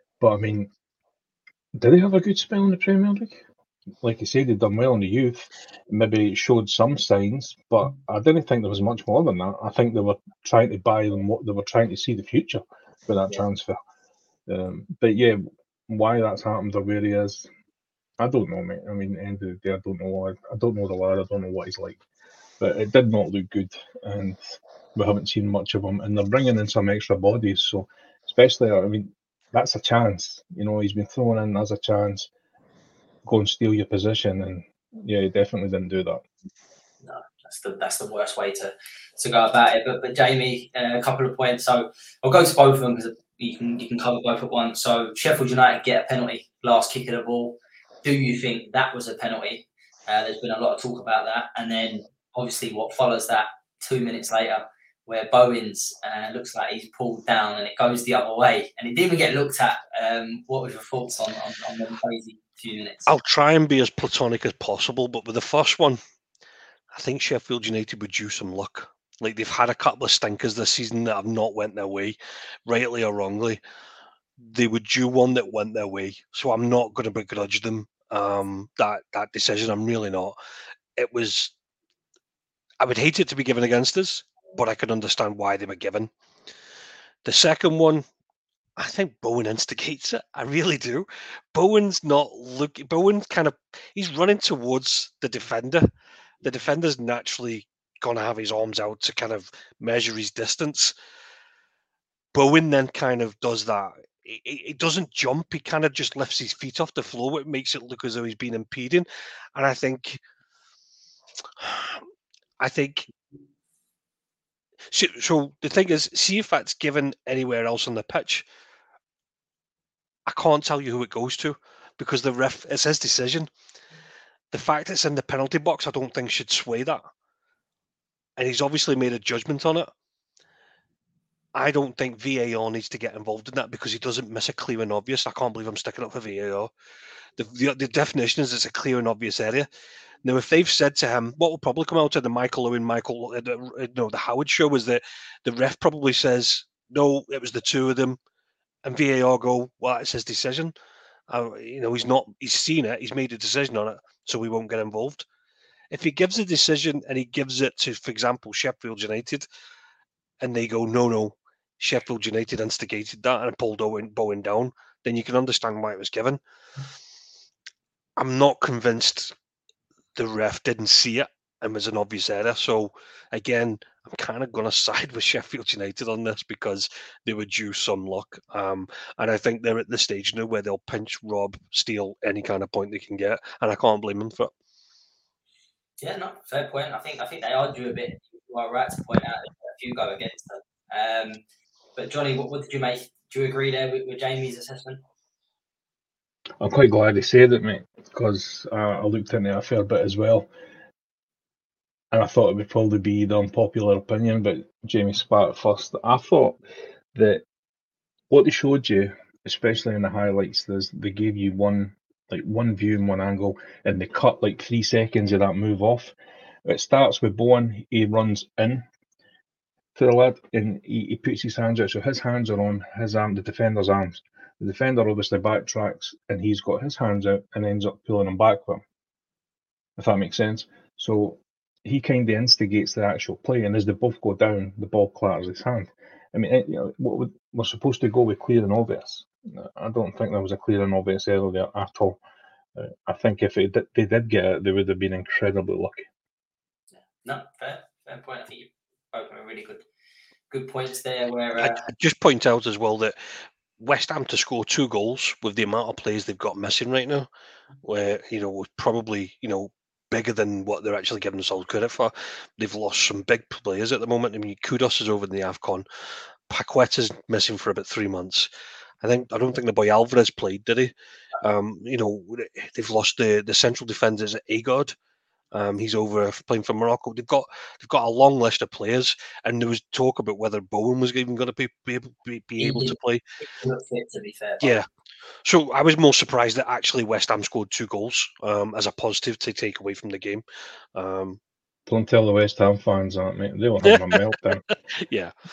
But I mean, did they have a good spell in the Premier League? Like you said, they'd done well in the youth, maybe showed some signs, but I didn't think there was much more than that. I think they were trying to buy them what they were trying to see the future with that yeah. transfer. Um, but yeah, why that's happened or where he is, I don't know, mate. I mean, end of the day, I don't know. I, I don't know the lad. I don't know what he's like, but it did not look good, and we haven't seen much of him. And they're bringing in some extra bodies, so especially, I mean, that's a chance. You know, he's been thrown in as a chance. Go and steal your position, and yeah, he definitely didn't do that. No, that's the that's the worst way to to go about it. But but Jamie, uh, a couple of points. So I'll go to both of them because you can you can cover both at once. So Sheffield United get a penalty, last kick of the ball. Do you think that was a penalty? Uh, there's been a lot of talk about that, and then obviously what follows that two minutes later where Bowens uh, looks like he's pulled down and it goes the other way, and it didn't even get looked at. Um, what were your thoughts on on, on the crazy few minutes? I'll try and be as platonic as possible, but with the first one, I think Sheffield United would due some luck. Like they've had a couple of stinkers this season that have not went their way, rightly or wrongly. They would do one that went their way, so I'm not going to begrudge them um, that that decision. I'm really not. It was. I would hate it to be given against us but I could understand why they were given. The second one, I think Bowen instigates it. I really do. Bowen's not looking. Bowen kind of he's running towards the defender. The defender's naturally going to have his arms out to kind of measure his distance. Bowen then kind of does that. He, he doesn't jump. He kind of just lifts his feet off the floor. It makes it look as though he's been impeding. And I think, I think so, so the thing is, see if that's given anywhere else on the pitch. I can't tell you who it goes to because the ref it's his decision. The fact it's in the penalty box, I don't think should sway that. And he's obviously made a judgment on it. I don't think VAR needs to get involved in that because he doesn't miss a clear and obvious. I can't believe I'm sticking up for VAR. The, the, the definition is it's a clear and obvious area. Now, if they've said to him, what will probably come out of the Michael Owen, Michael, uh, uh no, the Howard show is that the ref probably says, no, it was the two of them. And VAR go, well, it's his decision. Uh, you know, he's not, he's seen it, he's made a decision on it, so we won't get involved. if he gives a decision and he gives it to, for example, Sheffield United, and they go, no, no, Sheffield United instigated that and pulled Owen Bowen down, then you can understand why it was given. I'm not convinced the ref didn't see it and was an obvious error. So again, I'm kind of going to side with Sheffield United on this because they were due some luck. Um, and I think they're at the stage now where they'll pinch, rob, steal any kind of point they can get, and I can't blame them for it. Yeah, no, fair point. I think I think they are due a bit. You are right to point out a few go against them. Um, but Johnny, what, what did you make? Do you agree there with, with Jamie's assessment? I'm quite glad he said it, mate, because uh, I looked into it a fair bit as well. And I thought it would probably be the unpopular opinion, but Jamie spat first. I thought that what they showed you, especially in the highlights, is they gave you one like one view and one angle, and they cut like three seconds of that move off. It starts with Bowen, he runs in to the lad and he, he puts his hands out. So his hands are on his arm, the defender's arms. The defender obviously backtracks and he's got his hands out and ends up pulling him back with him. If that makes sense. So he kind of instigates the actual play, and as they both go down, the ball clatters his hand. I mean, you know, what would, we're supposed to go with clear and obvious. I don't think there was a clear and obvious error there at all. Uh, I think if it, they did get it, they would have been incredibly lucky. No, fair, fair point. I think you both really good, good points there. Where uh... I just point out as well that West Ham to score two goals with the amount of players they've got missing right now, where you know probably you know bigger than what they're actually giving themselves credit for. They've lost some big players at the moment. I mean, Kudus is over in the Afcon. Paqueta's missing for about three months. I think I don't think the boy Alvarez played, did he? Um, you know, they've lost the the central defenders at Aguerd. Um, he's over playing for Morocco. They've got they've got a long list of players, and there was talk about whether Bowen was even going to be be able, be, be able to play. Fit, to be fair, yeah. So I was more surprised that actually West Ham scored two goals um, as a positive to take away from the game. Um, don't tell the West Ham fans that, mate. They were having a meltdown. Yeah.